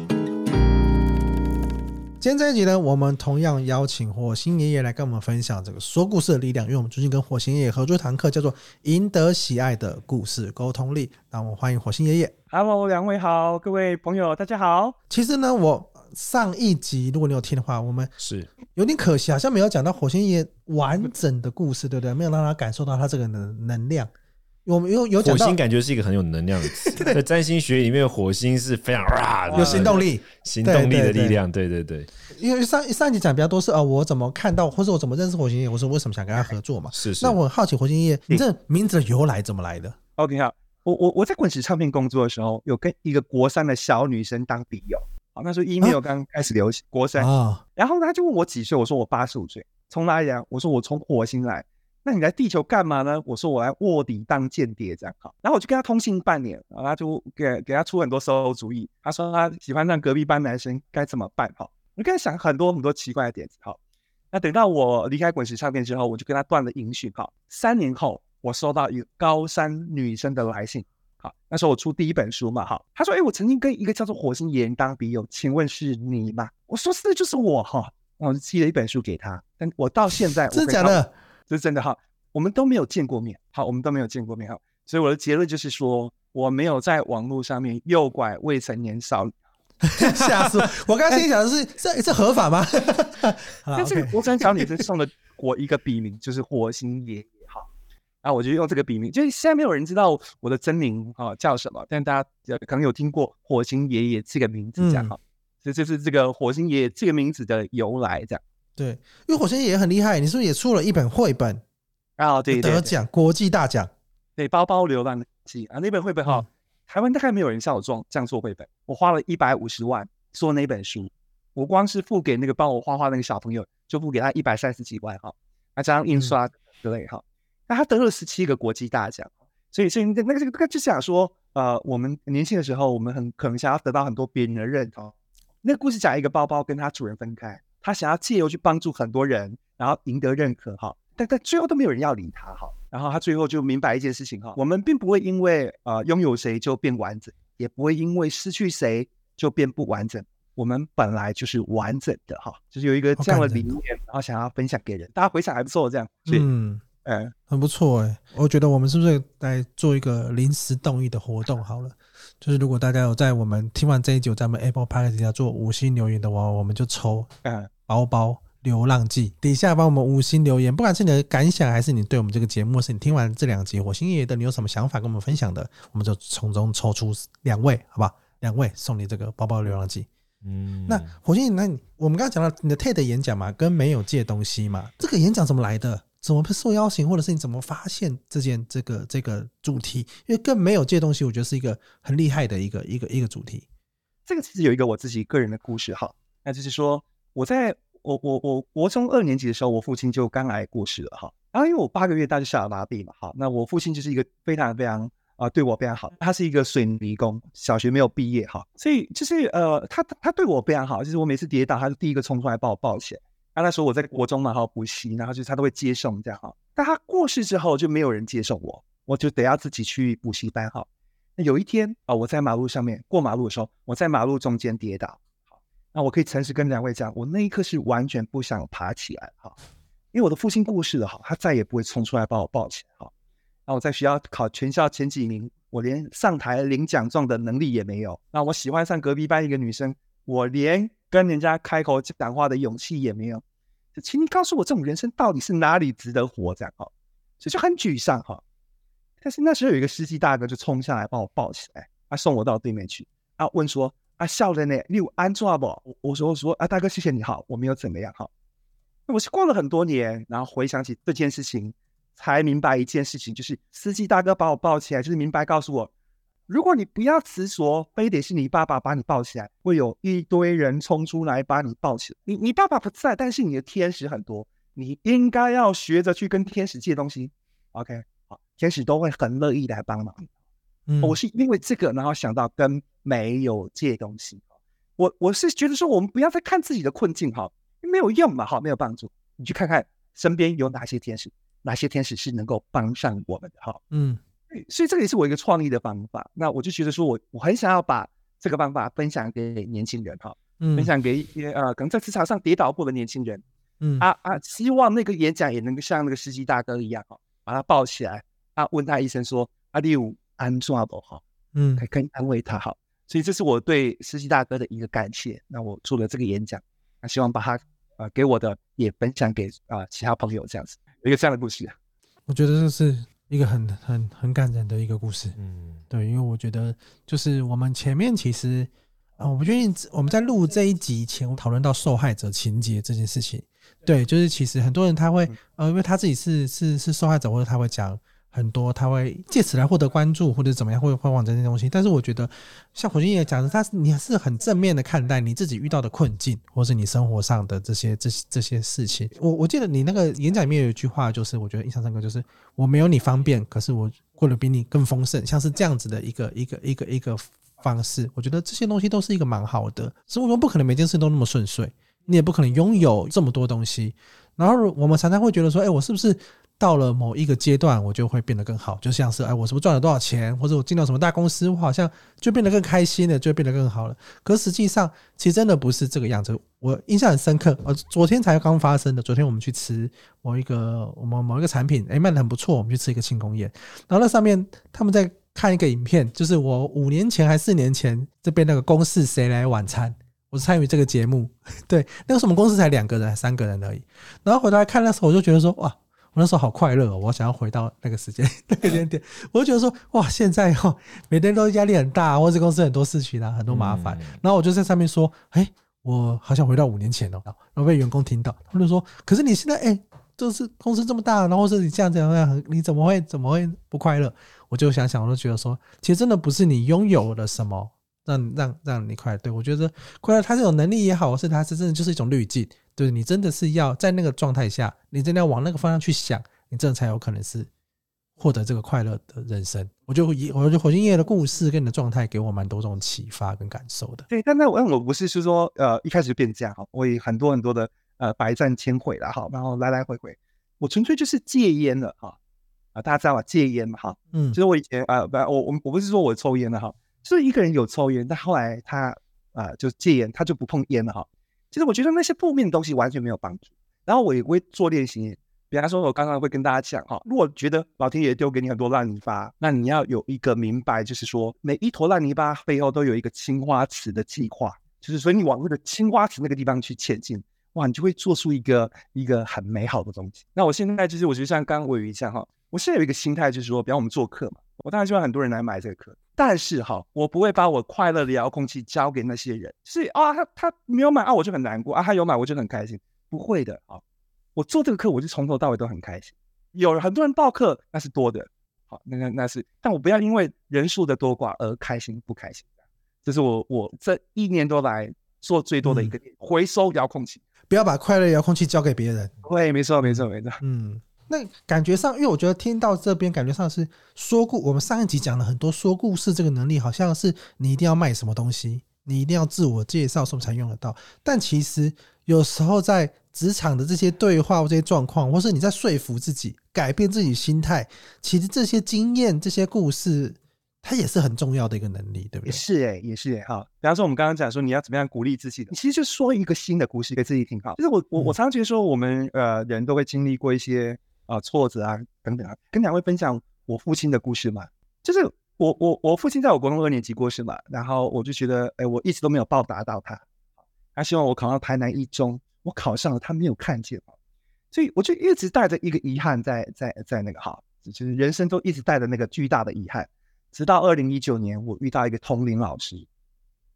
今天这一集呢，我们同样邀请火星爷爷来跟我们分享这个说故事的力量，因为我们最近跟火星爷爷合作一堂课，叫做《赢得喜爱的故事沟通力》。那我们欢迎火星爷爷。Hello，两位好，各位朋友大家好。其实呢，我。上一集如果你有听的话，我们是有点可惜，好像没有讲到火星爷爷完整的故事，对不对？没有让他感受到他这个能能量。我们有有火星，感觉是一个很有能量的词。在占星学里面，火星是非常啊，有行动力、行动力的力量。对对对，因为上上一集讲比较多是啊，我怎么看到，或者我怎么认识火星爷爷，我说为什么想跟他合作嘛？是是。那我很好奇，火星爷爷，你这名字的由来怎么来的？OK，好，我我我在滚石唱片工作的时候，有跟一个国三的小女生当笔友。好，那时候 email 刚开始流行，啊、国三啊，然后他就问我几岁，我说我八十五岁，从哪里来？我说我从火星来。那你来地球干嘛呢？我说我来卧底当间谍，这样好。然后我就跟他通信半年，然后他就给给他出很多馊头主意。他说他喜欢上隔壁班男生，该怎么办？好，我跟他想很多很多奇怪的点子。好，那等到我离开滚石唱片之后，我就跟他断了音讯。好，三年后，我收到一个高三女生的来信。那时候我出第一本书嘛，哈，他说，哎，我曾经跟一个叫做火星爷爷当笔友，请问是你吗？我说是，就是我哈，我就寄了一本书给他，但我到现在，真的假的？这是真的哈，我们都没有见过面，好，我们都没有见过面哈，所以我的结论就是说，我没有在网络上面诱拐未成年少女，吓死我！我刚刚心里想的是，这这合法吗？那这个国三小女生送了我一个笔名，就是火星爷爷。啊，我就用这个笔名，就是现在没有人知道我的真名啊叫什么，但大家可能有听过火星爷爷这个名字这样哈，这、嗯、就是这个火星爷爷这个名字的由来这样。对，因为火星爷爷很厉害，你是不是也出了一本绘本啊？对，得奖国际大奖，对，包包流浪记啊，那本绘本哈，嗯、台湾大概没有人像我这样这样做绘本，我花了一百五十万做那本书，我光是付给那个帮我画画那个小朋友，就付给他一百三十几万哈，那加上印刷之类哈。嗯那他得了十七个国际大奖，所以所以那个这个那个就想说，呃，我们年轻的时候，我们很可能想要得到很多别人的认同。那个故事讲一个包包跟他主人分开，他想要借由去帮助很多人，然后赢得认可哈，但但最后都没有人要理他哈。然后他最后就明白一件事情哈，我们并不会因为呃拥有谁就变完整，也不会因为失去谁就变不完整。我们本来就是完整的哈，就是有一个这样的理念，然后想要分享给人，大家回想还不错，这样，嗯。哎，很不错哎，我觉得我们是不是来做一个临时动议的活动好了？就是如果大家有在我们听完这一集，在我们 Apple Podcast 底下做五星留言的话，我们就抽嗯包包流浪记底下帮我们五星留言，不管是你的感想还是你对我们这个节目，是你听完这两集火星爷爷的，你有什么想法跟我们分享的，我们就从中抽出两位，好不好？两位送你这个包包流浪记。嗯，那火星那你我们刚刚讲到你的 TED 演讲嘛，跟没有借东西嘛，这个演讲怎么来的？怎么受邀请，或者是你怎么发现这件这个这个主题？因为更没有这些东西，我觉得是一个很厉害的一个一个一个主题。这个其实有一个我自己个人的故事哈，那就是说我在我我我国中二年级的时候，我父亲就肝癌过世了哈。然后因为我八个月大就下了麻痹嘛，哈，那我父亲就是一个非常非常啊、对我非常好，他是一个水泥工，小学没有毕业哈，所以就是呃他他对我非常好，就是我每次跌倒，他是第一个冲出来把我抱起来。啊，那时候我在国中嘛，哈，补习，然后就他都会接送这样哈。但他过世之后就没有人接送我，我就得要自己去补习班哈。那有一天啊，我在马路上面过马路的时候，我在马路中间跌倒。好，那我可以诚实跟两位讲，我那一刻是完全不想爬起来哈，因为我的父亲过世了哈，他再也不会冲出来把我抱起来哈。那我在学校考全校前几名，我连上台领奖状的能力也没有。那我喜欢上隔壁班一个女生，我连。跟人家开口讲话的勇气也没有，请你告诉我，这种人生到底是哪里值得活？这样哈，所以就很沮丧哈。但是那时候有一个司机大哥就冲下来把我抱起来，他送我到对面去，啊，问说啊，少年呢，你有安坐不？我说我说啊，大哥，谢谢你好，我没有怎么样哈。我是过了很多年，然后回想起这件事情，才明白一件事情，就是司机大哥把我抱起来，就是明白告诉我。如果你不要执着，非得是你爸爸把你抱起来，会有一堆人冲出来把你抱起来。你你爸爸不在，但是你的天使很多，你应该要学着去跟天使借东西。OK，好，天使都会很乐意来帮忙。嗯，我是因为这个，然后想到跟没有借东西。我我是觉得说，我们不要再看自己的困境哈，没有用嘛，好，没有帮助。你去看看身边有哪些天使，哪些天使是能够帮上我们的，哈，嗯，所以这个也是我一个创意的方法。那我就觉得说我我很想要把这个方法分享给年轻人，哈，嗯分享给一些呃可能在职场上跌倒过的年轻人，嗯啊啊，希望那个演讲也能够像那个司机大哥一样，哈，把他抱起来，啊，问他一声说，阿弟有安怎不哈，嗯，可以安慰他，好。所以这是我对司机大哥的一个感谢。那我做了这个演讲，那希望把他呃给我的也分享给啊、呃、其他朋友，这样子有一个这样的故事。我觉得就是一个很很很感人的一个故事。嗯，对，因为我觉得就是我们前面其实啊、呃，我不确定我们在录这一集前讨论到受害者情节这件事情。对，就是其实很多人他会呃，因为他自己是是是受害者，或者他会讲。很多他会借此来获得关注，或者怎么样，会会往这些东西。但是我觉得，像火星爷讲的，他你是很正面的看待你自己遇到的困境，或是你生活上的这些这些这些事情。我我记得你那个演讲里面有一句话，就是我觉得印象深刻，就是我没有你方便，可是我过得比你更丰盛，像是这样子的一个一个一个一个方式。我觉得这些东西都是一个蛮好的。生活中不可能每件事都那么顺遂，你也不可能拥有这么多东西。然后我们常常会觉得说，哎，我是不是？到了某一个阶段，我就会变得更好，就像是哎，我是不是赚了多少钱，或者我进到什么大公司，我好像就变得更开心了，就变得更好了。可实际上，其实真的不是这个样子。我印象很深刻，呃，昨天才刚发生的。昨天我们去吃某一个我们某一个产品，哎，卖得很不错，我们去吃一个庆功宴。然后那上面他们在看一个影片，就是我五年前还四年前这边那个公司谁来晚餐，我是参与这个节目。对，那个时候我们公司才两个人，三个人而已。然后回头来看那时候，我就觉得说哇。我那时候好快乐哦，我想要回到那个时间 那个点点，我就觉得说哇，现在哦，每天都压力很大，或者公司很多事情啊，很多麻烦。然后我就在上面说，哎，我好想回到五年前哦。然后被员工听到，他们就说，可是你现在哎，就是公司这么大，然后是你这样这样这样，你怎么会怎么会不快乐？我就想想，我就觉得说，其实真的不是你拥有了什么让让让你快乐。对，我觉得快乐，它这种能力也好，是它是真的就是一种滤镜。对，你真的是要在那个状态下，你真的要往那个方向去想，你这才有可能是获得这个快乐的人生。我就以我觉得火星爷的故事跟你的状态给我蛮多这种启发跟感受的。对，但那我我不是是说呃一开始就变这样哈，我也很多很多的呃百战千回了哈，然后来来回回，我纯粹就是戒烟了哈啊，大家知道吧？戒烟嘛哈，嗯，就是我以前啊不我我我不是说我抽烟了哈，就是一个人有抽烟，但后来他啊就戒烟，他就不碰烟了哈。其实我觉得那些负面的东西完全没有帮助。然后我也会做练习，比方说，我刚刚会跟大家讲哈，如果觉得老天爷丢给你很多烂泥巴，那你要有一个明白，就是说每一坨烂泥巴背后都有一个青花瓷的计划，就是所以你往那个青花瓷那个地方去前进，哇，你就会做出一个一个很美好的东西。那我现在就是我觉得像刚刚鮪鱼这样哈，我现在有一个心态就是说，比方我们做课嘛，我当然希望很多人来买这个课。但是哈，我不会把我快乐的遥控器交给那些人，是啊，他他没有买啊，我就很难过啊，他有买我就很开心，不会的啊，我做这个课我就从头到尾都很开心，有很多人报课那是多的，好，那那那是，但我不要因为人数的多寡而开心不开心，这是我我这一年多来做最多的一个点，回收遥控器，不要把快乐遥控器交给别人，对，没错没错没错，嗯。那感觉上，因为我觉得听到这边，感觉上是说故。我们上一集讲了很多说故事这个能力，好像是你一定要卖什么东西，你一定要自我介绍，什么才用得到。但其实有时候在职场的这些对话或这些状况，或是你在说服自己、改变自己心态，其实这些经验、这些故事，它也是很重要的一个能力，对不对？也是哎、欸，也是哎、欸，哈。比方说，我们刚刚讲说，你要怎么样鼓励自己其实就说一个新的故事给自己听。好，就是我我我常常觉得说，我们呃人都会经历过一些。啊，挫折啊，等等啊，跟两位分享我父亲的故事嘛。就是我我我父亲在我国中二年级过世嘛，然后我就觉得，哎，我一直都没有报答到他。他希望我考上台南一中，我考上了，他没有看见，所以我就一直带着一个遗憾在在在那个哈，就是人生都一直带着那个巨大的遗憾。直到二零一九年，我遇到一个同龄老师，